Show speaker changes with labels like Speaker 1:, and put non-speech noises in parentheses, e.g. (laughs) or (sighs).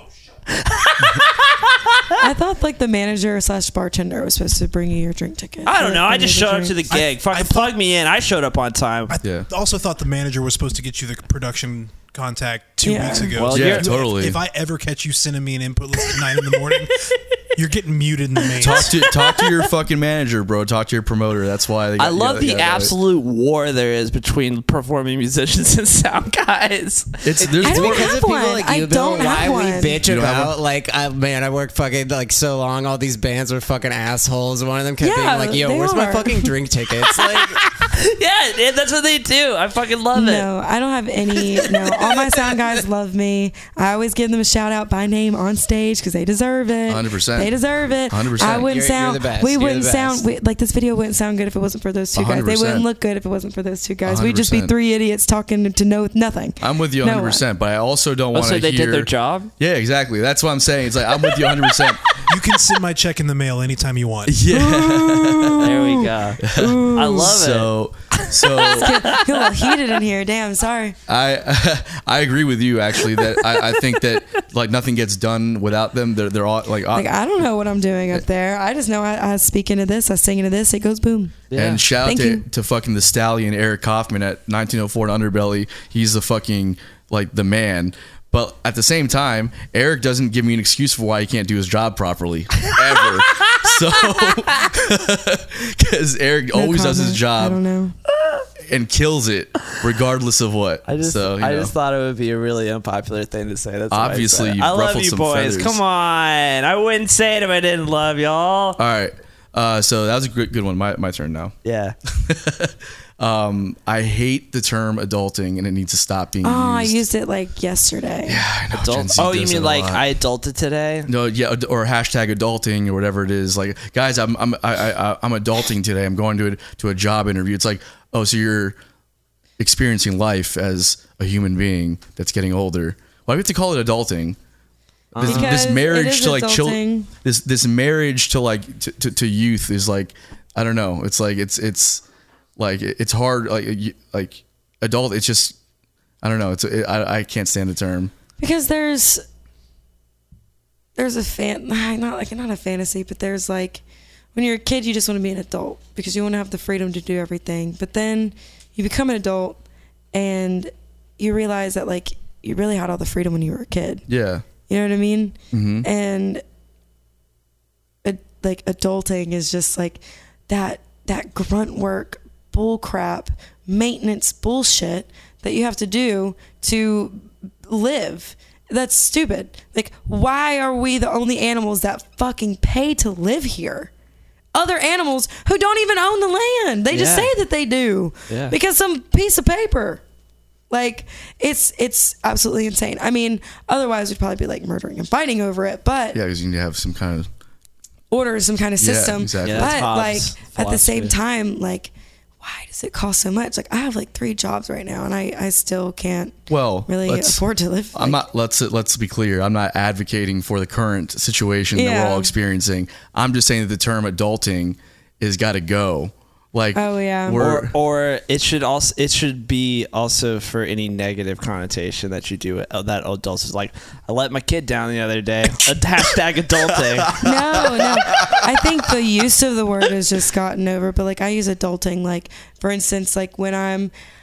Speaker 1: I thought like the manager slash bartender was supposed to bring you your drink ticket.
Speaker 2: I don't know. I just
Speaker 1: Bring you
Speaker 2: showed up to the
Speaker 1: drink.
Speaker 2: gig. Fucking plug me in. I showed up on time.
Speaker 3: I
Speaker 4: Yeah.
Speaker 3: also thought the manager was supposed to get you the production contact two
Speaker 1: Yeah.
Speaker 3: weeks ago.
Speaker 2: Well,
Speaker 4: yeah,
Speaker 2: you're-
Speaker 4: totally.
Speaker 3: If, I ever catch you sending me an input list at nine in the morning, you're getting muted in the main.
Speaker 4: talk to talk to your fucking manager, bro. Talk to your promoter. That's why they. Got,
Speaker 2: I love
Speaker 4: yeah, they
Speaker 2: the
Speaker 4: got that.
Speaker 2: absolute war there is between performing musicians (laughs) and sound guys. (laughs)
Speaker 4: It's there's
Speaker 1: I don't
Speaker 4: more.
Speaker 1: have
Speaker 5: because of people
Speaker 1: one.
Speaker 5: like
Speaker 1: I
Speaker 5: you, Bill,
Speaker 1: don't
Speaker 5: why
Speaker 1: have one.
Speaker 5: we bitch
Speaker 4: don't have
Speaker 5: about like, uh, man, I worked fucking like so long. All these bands were fucking assholes. One of them kept
Speaker 1: Yeah,
Speaker 5: being like, "Yo,
Speaker 1: they
Speaker 5: where's my
Speaker 1: are.
Speaker 5: fucking
Speaker 2: (laughs)
Speaker 5: drink tickets?" Like,
Speaker 2: yeah, yeah, that's what they do. I fucking love it.
Speaker 1: No, I don't have any. No, all my
Speaker 2: (laughs)
Speaker 1: sound guys love me. I always give them a shout out by name on stage because they deserve it.
Speaker 4: 100%.
Speaker 1: They deserve it.
Speaker 4: 100%.
Speaker 1: I wouldn't
Speaker 5: You're- you're
Speaker 1: sound.
Speaker 5: the best.
Speaker 1: We
Speaker 5: You're the
Speaker 1: wouldn't
Speaker 5: best.
Speaker 1: sound we, like this video wouldn't sound good if it wasn't for those 2 guys. They
Speaker 4: 100%.
Speaker 1: wouldn't look good if it wasn't for those two guys. We'd just be
Speaker 4: 100%.
Speaker 1: three idiots talking to no nothing.
Speaker 4: (laughs) I'm with you
Speaker 1: No
Speaker 4: 100, percent but I also don't want
Speaker 2: Also,
Speaker 4: to hear.
Speaker 2: Oh, they did their job.
Speaker 4: Yeah, exactly. That's what I'm saying. It's like I'm with you 100. percent
Speaker 3: You can send my check in the mail anytime
Speaker 4: (laughs)
Speaker 3: you want.
Speaker 2: (laughs) There we (laughs) go. I (laughs) love it.
Speaker 4: So, so
Speaker 1: Get a little heated in here. Damn, sorry.
Speaker 4: I (laughs) I agree with you actually that I, I think that like nothing gets done without them. They're they're all like, uh,
Speaker 1: Like I don't know what I'm doing up there. I just know I, I speak into this. I sing into this. It goes boom.
Speaker 4: And shout out
Speaker 1: Thank
Speaker 4: to,
Speaker 1: you.
Speaker 4: to fucking the stallion Eric Kaufman at 1904 and Underbelly. He's the fucking like the man. But at the same time, Eric doesn't give me an excuse for why he can't do his job properly
Speaker 1: (laughs)
Speaker 4: ever. so (laughs) because Eric
Speaker 1: No
Speaker 4: always does his
Speaker 1: comment. I don't
Speaker 4: job
Speaker 1: know.
Speaker 4: and kills it regardless of what.
Speaker 2: I just,
Speaker 4: so, you
Speaker 2: I
Speaker 4: know.
Speaker 2: just thought it would be a really unpopular thing to say. That's why I
Speaker 4: Obviously,
Speaker 2: said it.
Speaker 4: you've
Speaker 2: I love
Speaker 4: ruffled
Speaker 2: you
Speaker 4: some
Speaker 2: boys.
Speaker 4: feathers.
Speaker 2: Come on, I wouldn't say it if I didn't love y'all.
Speaker 4: All right. Uh, so that was a good, good one. My, my turn now.
Speaker 2: Yeah.
Speaker 4: Um, I hate the term adulting, and it needs to stop being
Speaker 1: Oh, I
Speaker 4: used.
Speaker 1: used it like yesterday.
Speaker 4: I know, Gen
Speaker 2: Adult.
Speaker 4: Z
Speaker 2: Oh, you
Speaker 4: does
Speaker 2: mean
Speaker 4: that a
Speaker 2: like
Speaker 4: lot.
Speaker 2: I adulted today?
Speaker 4: No, yeah, ad- or hashtag adulting or whatever it is. Like, guys, I'm I'm I, I, I- I'm adulting today. I'm going to a, to a job interview. It's like, oh, so you're experiencing life as a human being that's getting older. Why do we have to call it adulting? This,
Speaker 1: Because
Speaker 4: this
Speaker 1: it
Speaker 4: marriage
Speaker 1: is
Speaker 4: to like
Speaker 1: adulting.
Speaker 4: children, this this marriage to like to, to, to youth is like, I don't know. It's like it's it's like it's hard like you- like adult. It's just I don't know. It's it, I I can't stand the term.
Speaker 1: because there's there's a fan (sighs) not like not a fantasy but there's like when you're a kid you just want to be an adult because you want to have the freedom to do everything but then you become an adult and you realize that like you really had all the freedom when you were a kid
Speaker 4: Yeah.
Speaker 1: you know what i mean
Speaker 2: Mm-hmm.
Speaker 1: and ad- like adulting is just like that that grunt work bull crap maintenance bullshit that you have to do to live that's stupid like why are we the only animals that fucking pay to live here other animals who don't even own the land they just
Speaker 2: Yeah.
Speaker 1: say that they do
Speaker 2: Yeah.
Speaker 1: because some piece of paper like it's it's absolutely insane i mean otherwise we'd probably be like murdering and fighting over it but
Speaker 4: Yeah, because you need to have some kind of
Speaker 1: order some kind of
Speaker 4: Yeah,
Speaker 1: system.
Speaker 4: exactly.
Speaker 2: Yeah, that's
Speaker 1: but like
Speaker 2: Hobbes'
Speaker 1: at the
Speaker 2: philosophy.
Speaker 1: same time, like why does it cost so much? Like I have like three jobs right now, and I I still can't
Speaker 4: Well,
Speaker 1: really
Speaker 4: let's-
Speaker 1: afford to live.
Speaker 4: I'm
Speaker 1: like-
Speaker 4: not. Let's let's be clear. I'm not advocating for the current situation that
Speaker 1: Yeah.
Speaker 4: we're all experiencing. I'm just saying that the term adulting has got to go. Like,
Speaker 1: Oh, yeah.
Speaker 4: we're,
Speaker 2: Or, or it should also it should be also for any negative connotation that you do uh, that adults is like I let my kid down the other
Speaker 4: (laughs)
Speaker 2: day. A hashtag adulting.
Speaker 1: no, no. I think the use of the word has just gotten over, but like I use adulting, like for instance, like when I'm